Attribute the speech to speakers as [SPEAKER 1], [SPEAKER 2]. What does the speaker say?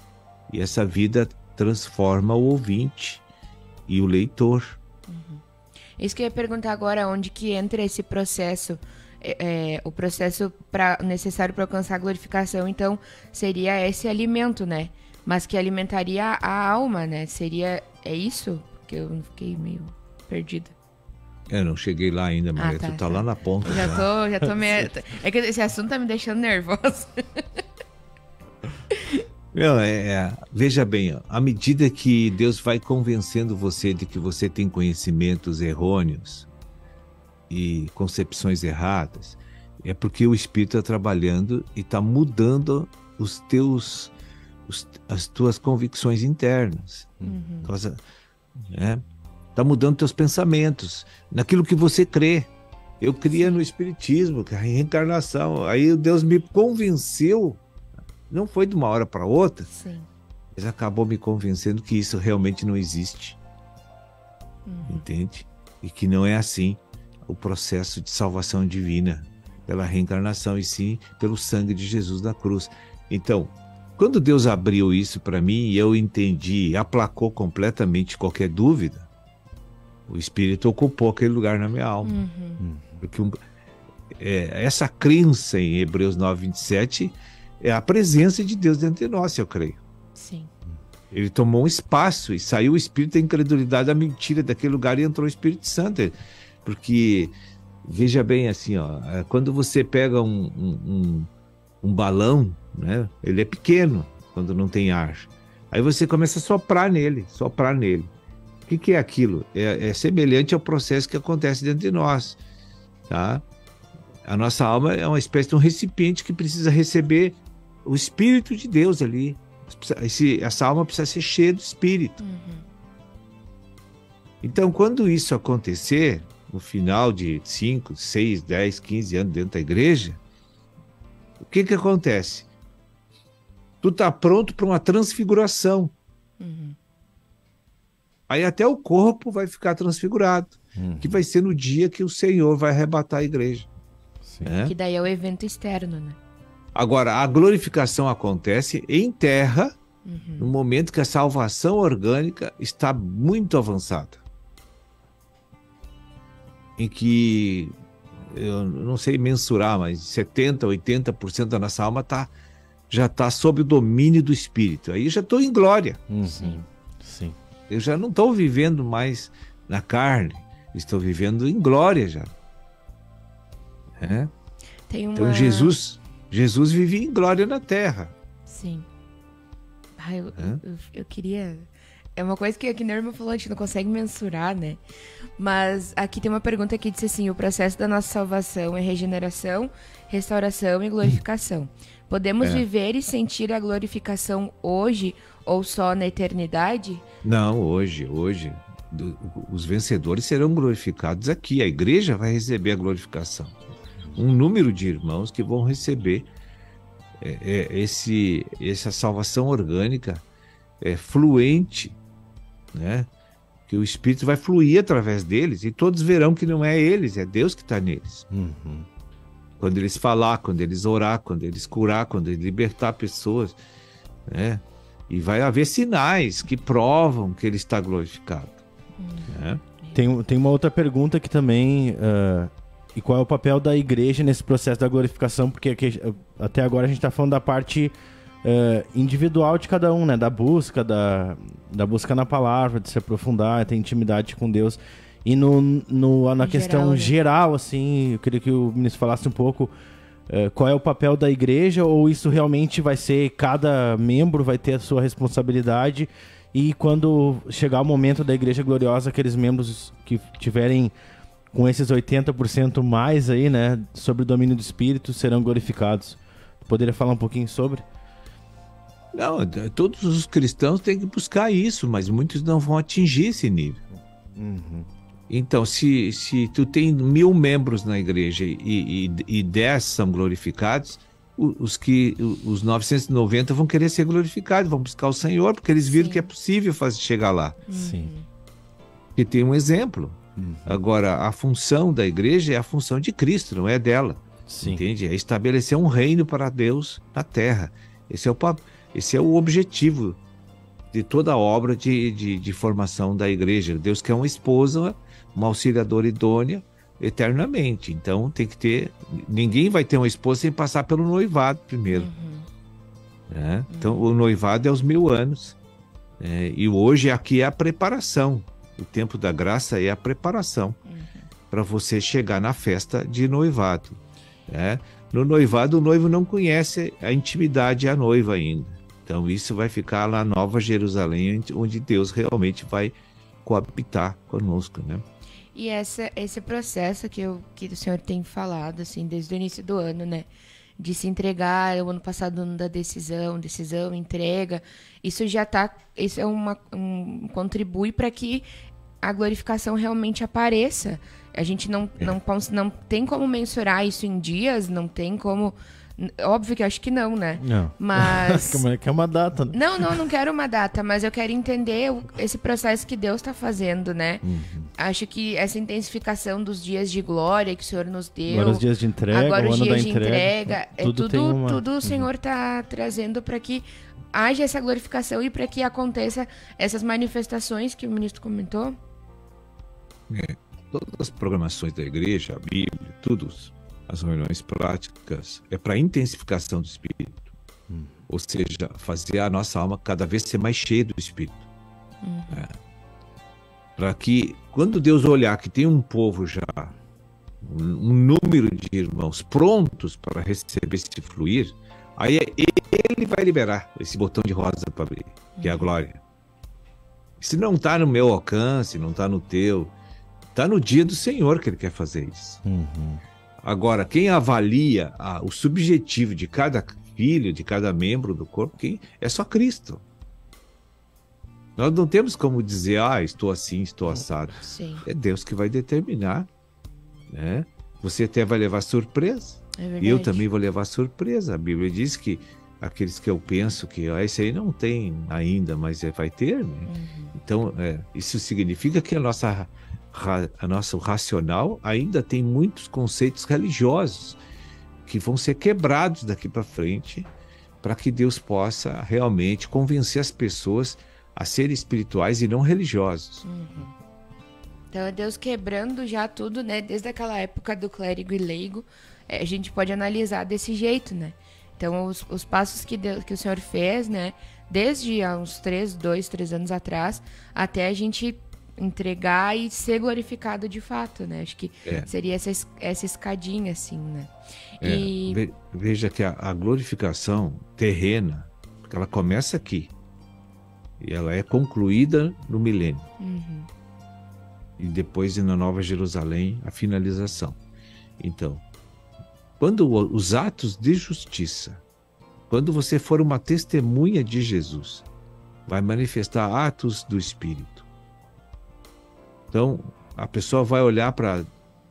[SPEAKER 1] e essa vida transforma o ouvinte e o leitor.
[SPEAKER 2] Isso que eu ia perguntar agora, onde que entra esse processo, é, é, o processo pra, necessário para alcançar a glorificação, então, seria esse alimento, né? Mas que alimentaria a alma, né? Seria, é isso? Porque eu fiquei meio perdida.
[SPEAKER 1] Eu não cheguei lá ainda, Maria.
[SPEAKER 2] tá,
[SPEAKER 1] tu tá,
[SPEAKER 2] tá.
[SPEAKER 1] lá na ponta.
[SPEAKER 2] Já tô, já tô meio... É que esse assunto tá me deixando nervosa.
[SPEAKER 1] Não, é, é, veja bem, ó, à medida que Deus vai convencendo você de que você tem conhecimentos errôneos e concepções erradas, é porque o Espírito está trabalhando e está mudando os teus, os- as tuas convicções internas. Está Tá mudando teus pensamentos, naquilo que você crê. Eu cria no Espiritismo, que é a reencarnação. Aí Deus me convenceu não foi de uma hora para outra,
[SPEAKER 2] Sim.
[SPEAKER 1] mas acabou me convencendo que isso realmente não existe. Entende? E que não é assim o processo de salvação divina pela reencarnação, e sim pelo sangue de Jesus na cruz. Então, quando Deus abriu isso para mim e eu entendi, aplacou completamente qualquer dúvida, o Espírito ocupou aquele lugar na minha alma.
[SPEAKER 2] Uhum.
[SPEAKER 1] Porque um- é, essa crença em Hebreus 9, 27 é a presença de Deus dentro de nós, eu creio.
[SPEAKER 2] Sim.
[SPEAKER 1] Ele tomou um espaço e saiu o espírito da incredulidade, da mentira daquele lugar e entrou o Espírito Santo. Porque, veja bem assim, ó, é, quando você pega um, um, um- um balão, né, ele é pequeno quando não tem ar. Aí você começa a soprar nele, soprar nele. O que, que é aquilo? É, é semelhante ao processo que acontece dentro de nós. Tá? A nossa alma é uma espécie de um recipiente que precisa receber o Espírito de Deus ali. Esse- essa alma precisa ser cheia do Espírito. Então, quando isso acontecer, no final de 5, 6, 10, 15 anos dentro da igreja, o que que acontece? Tu tá pronto para uma transfiguração. Aí até o corpo vai ficar transfigurado, que vai ser no dia que o Senhor vai arrebatar a igreja. né?
[SPEAKER 2] Que daí é o evento externo, né?
[SPEAKER 1] Agora, a glorificação acontece em terra,
[SPEAKER 2] Uhum.
[SPEAKER 1] no momento que a salvação orgânica está muito avançada. Em que, eu não sei mensurar, mas 70%, 80% da nossa alma tá, já está sob o domínio do Espírito. Aí já estou em glória.
[SPEAKER 3] Sim. Sim.
[SPEAKER 1] Eu já não estou vivendo mais na carne, estou vivendo em glória já. É?
[SPEAKER 2] Tem uma...
[SPEAKER 1] Então Jesus, Jesus vivia em glória na terra.
[SPEAKER 2] Sim. Ah, eu,
[SPEAKER 1] Hã?
[SPEAKER 2] eu, eu queria. É uma coisa que aqui na irmã falou, a gente não consegue mensurar, né? Mas aqui tem uma pergunta que diz assim: o processo da nossa salvação é regeneração, restauração e glorificação. Podemos
[SPEAKER 1] É.
[SPEAKER 2] viver e sentir a glorificação hoje ou só na eternidade?
[SPEAKER 1] Não, hoje, hoje, do- os vencedores serão glorificados aqui. A igreja vai receber a glorificação. Um número de irmãos que vão receber é, é, esse, essa salvação orgânica é, fluente, né? Que o Espírito vai fluir através deles e todos verão que não é eles, é Deus que está neles. Quando eles falar, quando eles orar, quando eles curar, quando eles libertar pessoas, né? E vai haver sinais que provam que ele está glorificado. né?
[SPEAKER 3] Tem, tem uma outra pergunta que também. ah, e qual é o papel da igreja nesse processo da glorificação? Porque aqui, até agora a gente está falando da parte ah, individual de cada um, né? Da busca, da, da busca na palavra, de se aprofundar, ter intimidade com Deus. E no, no, na
[SPEAKER 2] Em
[SPEAKER 3] questão
[SPEAKER 2] geral, né?
[SPEAKER 3] geral, assim, eu queria que o ministro falasse um pouco eh, qual é o papel da igreja, ou isso realmente vai ser cada membro vai ter a sua responsabilidade, e quando chegar o momento da igreja gloriosa, aqueles membros que tiverem com esses 80% mais aí, né, sobre o domínio do Espírito, serão glorificados. Poderia falar um pouquinho sobre?
[SPEAKER 1] Não, todos os cristãos têm que buscar isso, mas muitos não vão atingir esse nível. Então, se, se tu tem mil membros na igreja e, e, e dez são glorificados, os que os 990 vão querer ser glorificados, vão buscar o Senhor, porque eles viram que é possível fazer, chegar lá.
[SPEAKER 3] Sim.
[SPEAKER 1] E tem um exemplo. Agora, a função da igreja é a função de Cristo, não é dela. Entende? É estabelecer um reino para Deus na terra. Esse é o, pa- esse é o objetivo de toda a obra de, de, de formação da igreja. Deus quer uma esposa, uma auxiliadora idônea eternamente. Então tem que ter. Ninguém vai ter uma esposa sem passar pelo noivado primeiro. né? Então o noivado é os mil anos. né? e hoje aqui é a preparação. O tempo da graça é a preparação para você chegar na festa de noivado. né? No noivado, o noivo não conhece a intimidade a noiva ainda. Então, isso vai ficar lá na Nova Jerusalém, onde Deus realmente vai coabitar conosco, né?
[SPEAKER 2] E essa, esse processo que, eu, que o senhor tem falado, assim, desde o início do ano, né? De se entregar, o ano passado, ano da decisão, decisão, entrega. Isso já tá. Isso é uma. Um, contribui para que a glorificação realmente apareça. A gente não, não, cons- não tem como mensurar isso em dias, não tem como Óbvio que eu acho que não, né?
[SPEAKER 3] Não.
[SPEAKER 2] Mas.
[SPEAKER 3] Como é que é uma data, né?
[SPEAKER 2] Não, não, não quero uma data, mas eu quero entender o- esse processo que Deus está fazendo, né?
[SPEAKER 3] Uhum.
[SPEAKER 2] Acho que essa intensificação dos dias de glória que o Senhor nos deu.
[SPEAKER 3] Agora os dias de entrega,
[SPEAKER 2] agora
[SPEAKER 3] o
[SPEAKER 2] os
[SPEAKER 3] ano
[SPEAKER 2] dias
[SPEAKER 3] da
[SPEAKER 2] de
[SPEAKER 3] entrega,
[SPEAKER 2] entrega. é
[SPEAKER 3] tudo
[SPEAKER 2] tudo,
[SPEAKER 3] tem uma-
[SPEAKER 2] tudo o
[SPEAKER 3] Uhum.
[SPEAKER 2] Senhor está trazendo para que haja essa glorificação e para que aconteça essas manifestações que o ministro comentou.
[SPEAKER 1] É, todas as programações da igreja, a Bíblia, tudo, as reuniões práticas, é para intensificação do Espírito. Ou seja, fazer a nossa alma cada vez ser mais cheia do Espírito. Para que, quando Deus olhar que tem um povo já, um, um número de irmãos prontos para receber esse fluir, aí é ele vai liberar esse botão de rosa para abrir, que é a glória. Se não está no meu alcance, não está no teu, está no dia do Senhor que ele quer fazer isso. Agora, quem avalia a- o subjetivo de cada filho, de cada membro do corpo, quem é só Cristo. Nós não temos como dizer, ah, estou assim, estou assado.
[SPEAKER 2] Sim.
[SPEAKER 1] É Deus que vai determinar, né? Você até vai levar surpresa.
[SPEAKER 2] É
[SPEAKER 1] E eu também vou levar surpresa. A Bíblia diz que aqueles que eu penso que ah, esse aí não tem ainda, mas é- vai ter, né? Então, é, isso significa que a nossa, a nosso racional ainda tem muitos conceitos religiosos que vão ser quebrados daqui para frente para que Deus possa realmente convencer as pessoas a serem espirituais e não religiosos.
[SPEAKER 2] Então é Deus quebrando já tudo, né? Desde aquela época do clérigo e leigo, eh, a gente pode analisar desse jeito, né? Então os, os passos que, Deus, que o Senhor fez, né? Desde há uns três, dois, três anos atrás, até a gente entregar e ser glorificado de fato, né? Acho que
[SPEAKER 1] É.
[SPEAKER 2] seria essa, es- essa escadinha, assim, né?
[SPEAKER 1] É,
[SPEAKER 2] E
[SPEAKER 1] ve- veja que a, a glorificação terrena, ela começa aqui e ela é concluída no milênio
[SPEAKER 2] Uhum.
[SPEAKER 1] e depois na Nova Jerusalém a finalização. Então, quando os atos de justiça, quando você for uma testemunha de Jesus, vai manifestar atos do Espírito. Então, a pessoa vai olhar para